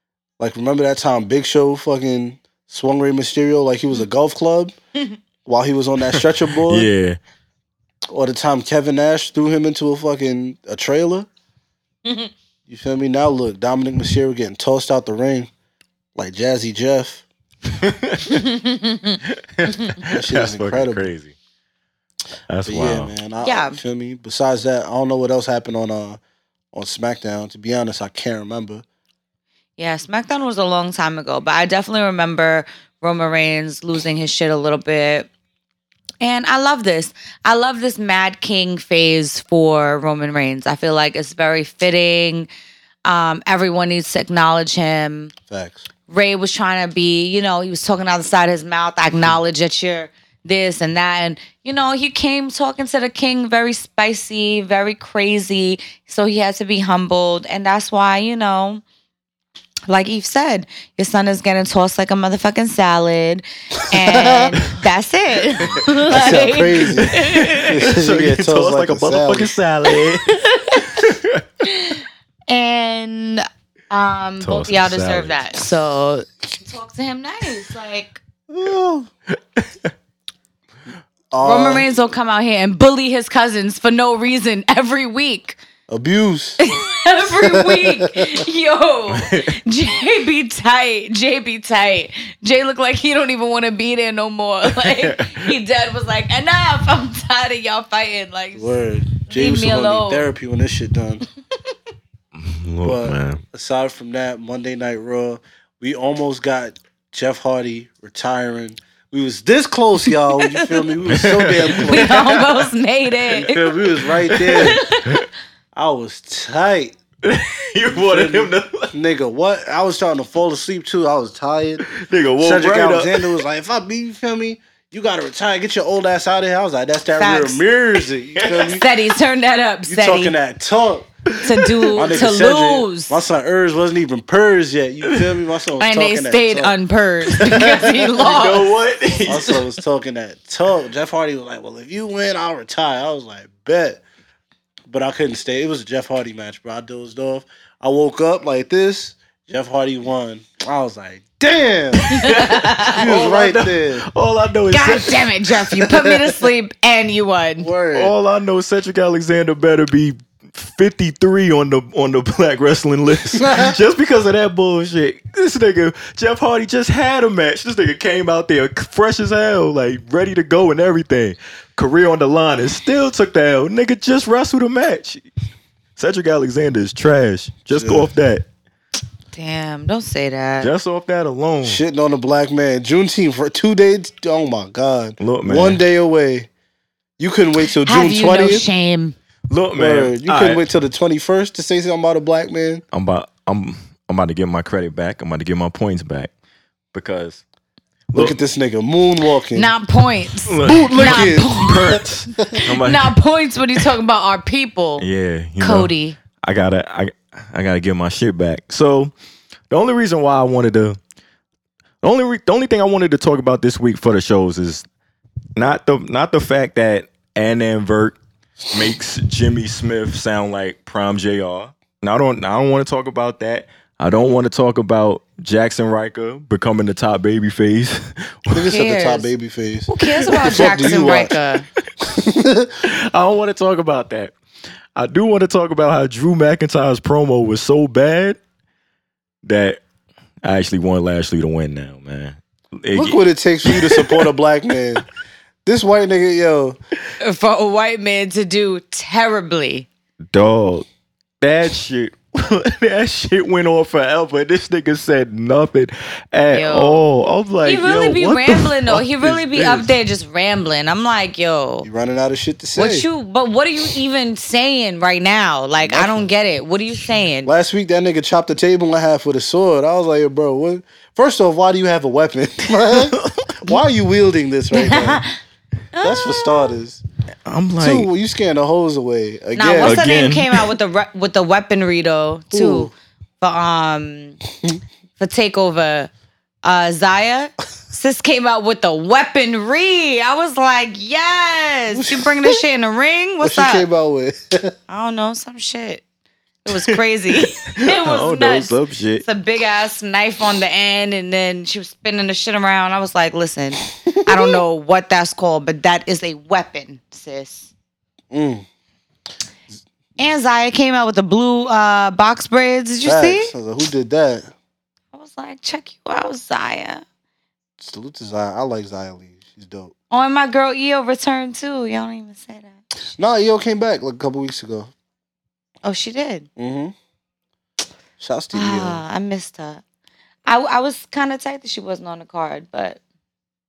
Like remember that time Big Show fucking swung Ray Mysterio like he was a golf club while he was on that stretcher board, yeah, or the time Kevin Nash threw him into a fucking a trailer. You feel me? Now look, Dominic Mysterio getting tossed out the ring like Jazzy Jeff. That that's shit is fucking incredible. crazy. That's But wild. yeah, man. I, Yeah. You feel me? Besides that, I don't know what else happened on uh on SmackDown. To be honest, I can't remember. Yeah, SmackDown was a long time ago, but I definitely remember Roman Reigns losing his shit a little bit. And I love this. I love this Mad King phase for Roman Reigns. I feel like it's very fitting. Um, everyone needs to acknowledge him. Facts. Ray was trying to be, you know, he was talking out the side of his mouth. I acknowledge that you're this and that. And, you know, he came talking to the king very spicy, very crazy. So he had to be humbled. And that's why, you know, like Eve said, your son is getting tossed like a motherfucking salad. And that's it. That's Like- crazy. so You you get get tossed like, a salad. motherfucking salad. And um, both Tossed of y'all salad. deserve that. So talk to him nice. Like, Uh, Roman Reigns will come out here and bully his cousins for no reason every week. Abuse. Every week. Yo. Jay be tight. Jay be tight. Jay look like he don't even want to be there no more. Like he dead was like, enough. I'm tired of y'all fighting. Like Word. James me is gonna alone. need therapy when this shit done. Look, But man. aside from that, Monday Night Raw, we almost got Jeff Hardy retiring. We was this close, y'all. You feel me? We was so damn close. we almost made You it. feel me? We was right there. I was tight. You wanted him to Nigga, what? I was starting to fall asleep too. I was tired. nigga woke Cedric right up. Alexander was like, if I beat you, feel me? You gotta retire. Get your old ass out of here. I was like, that's that Facts. real music. You feel me? Steady, turn that up, You Steady. talking that talk. to do My nigga to Cedric, lose. My son Urs wasn't even purrs yet. You feel me? My son was And they talking that stayed talk. unpurged because he lost. You know what? my son was talking that talk. Jeff Hardy was like, "Well, if you win, I'll retire." I was like, "Bet," but I couldn't stay. It was a Jeff Hardy match, bro. I dozed off. I woke up like this. Jeff Hardy won. I was like, "Damn!" he was right there. All I know is God Cedric, damn it, Jeff! You put me to sleep and you won. Word. all I know is Cedric Alexander better be 53 on the on the black wrestling list just because of that bullshit. This nigga Jeff Hardy just had a match. This nigga came out there fresh as hell, like ready to go and everything. Career on the line and still took the L. Nigga just wrestled a match. Cedric Alexander is trash. Just go off that. Damn! Don't say that. Just off that alone. Shitting on a black man. Juneteenth for two days. Oh my God. Look, man. One day away. You couldn't wait till Have June you no twentieth. shame? Look, man. you all couldn't right. wait till the twenty first to say something about a black man. I'm about I'm I'm about to get my credit back. I'm about to get my points back because Look, at this nigga moonwalking. Not points. look, Not, Bootlicking. po- Kurtz. I'm like, not points when you talking about our people. yeah, you know, Cody. I gotta I I gotta get my shit back. So the only reason why I wanted to the only re, the only thing I wanted to talk about this week for the shows is not the not the fact that Ann Vert makes Jimmy Smith sound like Prime Jr. And I don't I don't want to talk about that. I don't want to talk about Jackson Riker becoming the top baby face. Nigga said the top cares? baby face. Who cares about fuck do Jackson you watch? Riker? I don't want to talk about that. I do want to talk about how Drew McIntyre's promo was so bad that I actually want Lashley to win now, man. It- Look what it takes for you to support a black man. This white nigga, yo, For a white man to do terribly. dog. That shit. that shit went on forever. This nigga said nothing at Yo. all. I'm like, he really yo, be what the rambling though. fuck He really is be this? up there just rambling. I'm like, yo, you running out of shit to say. what you? But what are you even saying right now? Like, I don't get it. What are you saying? Last week, that nigga chopped the table in half with a sword. I was like, yo, bro, what? First off, why do you have a weapon? why are you wielding this right now? That's for starters. I'm like, Two, you scaring the hoes away again. Now, what's her Again. name came out with the re- with the weaponry though too Ooh. for um for takeover. Uh, Zaya sis came out with the weaponry. I was like, yes, you bringing this shit in the ring. what What's she up? came out with? I don't know, some shit. It was crazy. it I was don't know, nuts. some shit. It's a big ass knife on the end, and then she was spinning the shit around. I was like, listen, I don't know what that's called, but that is a weapon, sis. Mm. And Zaya came out with the blue uh, box braids. Did you Facts. see? I was like, who did that? I was like, check you out, Zaya. Salute to Zion. I like Zion Lee. She's dope. Oh, and my girl EO returned too. Y'all don't even say that. Nah, EO came back like a couple weeks ago. Oh, she did. Mm-hmm. Shouts to EO. Ah, I missed her. I, I was kind of tight that she wasn't on the card, but